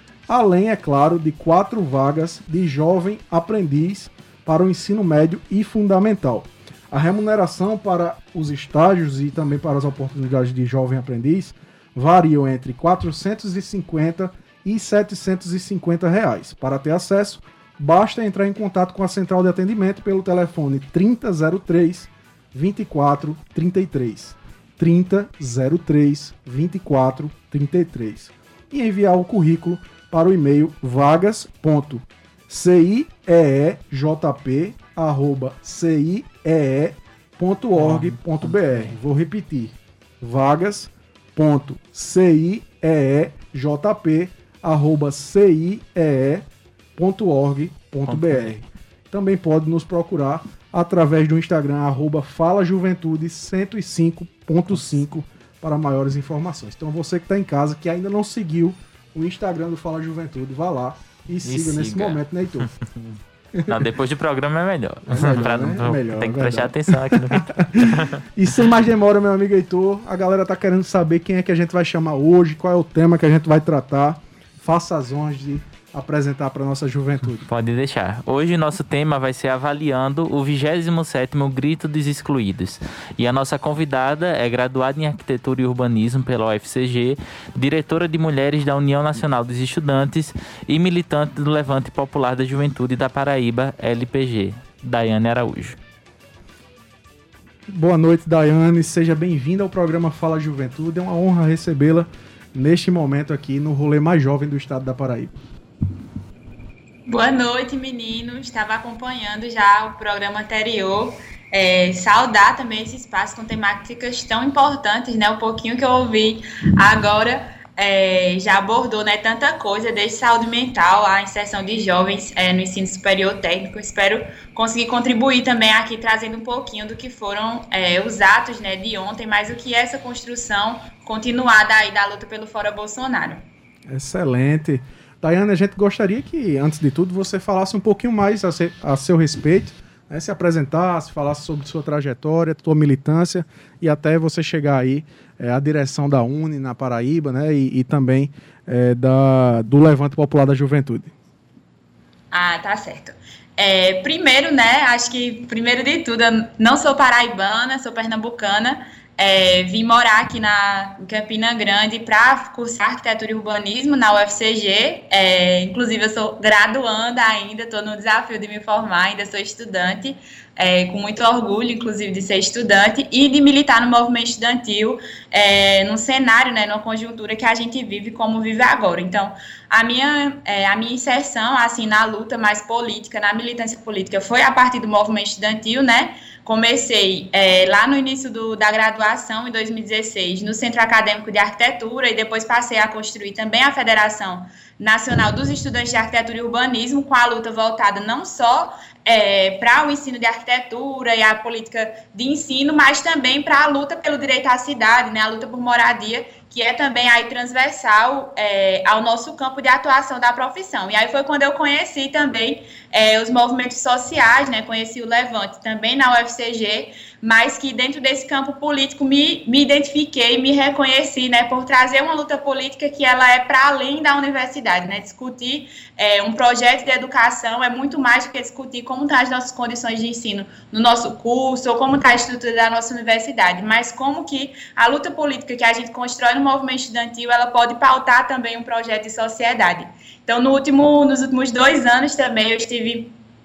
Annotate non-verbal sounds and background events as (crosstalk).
Além, é claro, de quatro vagas de jovem aprendiz para o ensino médio e fundamental. A remuneração para os estágios e também para as oportunidades de jovem aprendiz variam entre 450 e 750 reais. Para ter acesso, basta entrar em contato com a central de atendimento pelo telefone 3003 2433 3003 2433 e enviar o currículo para o e-mail vagas.ciejp@ciee.org.br. Vou repetir: vagas.ciejp@ciee.org.br. Também pode nos procurar através do Instagram, arroba falajuventude105.5 para maiores informações. Então você que está em casa, que ainda não seguiu o Instagram do Fala Juventude, vá lá e, e siga, siga, nesse momento, né, Heitor? (laughs) (laughs) Não, depois do programa é melhor. É melhor, né? é melhor tem que é prestar atenção aqui no (laughs) E sem mais demora, meu amigo Heitor, a galera tá querendo saber quem é que a gente vai chamar hoje, qual é o tema que a gente vai tratar. Faça as honras de apresentar para nossa juventude. Pode deixar. Hoje nosso tema vai ser avaliando o 27º Grito dos Excluídos. E a nossa convidada é graduada em Arquitetura e Urbanismo pela UFCG, diretora de Mulheres da União Nacional dos Estudantes e militante do Levante Popular da Juventude da Paraíba, LPG, Daiane Araújo. Boa noite, Daiane. Seja bem-vinda ao programa Fala Juventude. É uma honra recebê-la neste momento aqui no rolê mais jovem do estado da Paraíba. Boa noite, meninos. Estava acompanhando já o programa anterior. É, saudar também esse espaço com temáticas tão importantes, né? O pouquinho que eu ouvi agora é, já abordou né, tanta coisa, desde saúde mental, a inserção de jovens é, no ensino superior técnico. Espero conseguir contribuir também aqui, trazendo um pouquinho do que foram é, os atos né, de ontem, mas o que é essa construção continuada aí da luta pelo Fora Bolsonaro. Excelente. Daiane, a gente gostaria que, antes de tudo, você falasse um pouquinho mais a, se, a seu respeito, né, se apresentasse, falasse sobre sua trajetória, sua militância e até você chegar aí é, à direção da Uni na Paraíba, né, e, e também é, da, do Levante Popular da Juventude. Ah, tá certo. É, primeiro, né, acho que primeiro de tudo, eu não sou paraibana, sou pernambucana, é, vim morar aqui na em Campina Grande para cursar arquitetura e urbanismo na UFCG. É, inclusive, eu sou graduanda ainda, estou no desafio de me formar, ainda sou estudante, é, com muito orgulho, inclusive, de ser estudante e de militar no movimento estudantil, é, num cenário, né, numa conjuntura que a gente vive como vive agora. Então, a minha, é, a minha inserção, assim, na luta mais política, na militância política, foi a partir do movimento estudantil, né? Comecei é, lá no início do, da graduação, em 2016, no Centro Acadêmico de Arquitetura, e depois passei a construir também a Federação Nacional dos Estudantes de Arquitetura e Urbanismo, com a luta voltada não só é, para o ensino de arquitetura e a política de ensino, mas também para a luta pelo direito à cidade, né, a luta por moradia, que é também aí transversal é, ao nosso campo de atuação da profissão. E aí foi quando eu conheci também é, os movimentos sociais, né, conheci o Levante também na UFCG, mas que dentro desse campo político me, me identifiquei, me reconheci, né, por trazer uma luta política que ela é para além da universidade, né, discutir é, um projeto de educação é muito mais do que discutir como estão tá as nossas condições de ensino no nosso curso, ou como está a estrutura da nossa universidade, mas como que a luta política que a gente constrói no movimento estudantil, ela pode pautar também um projeto de sociedade. Então, no último, nos últimos dois anos também, eu estive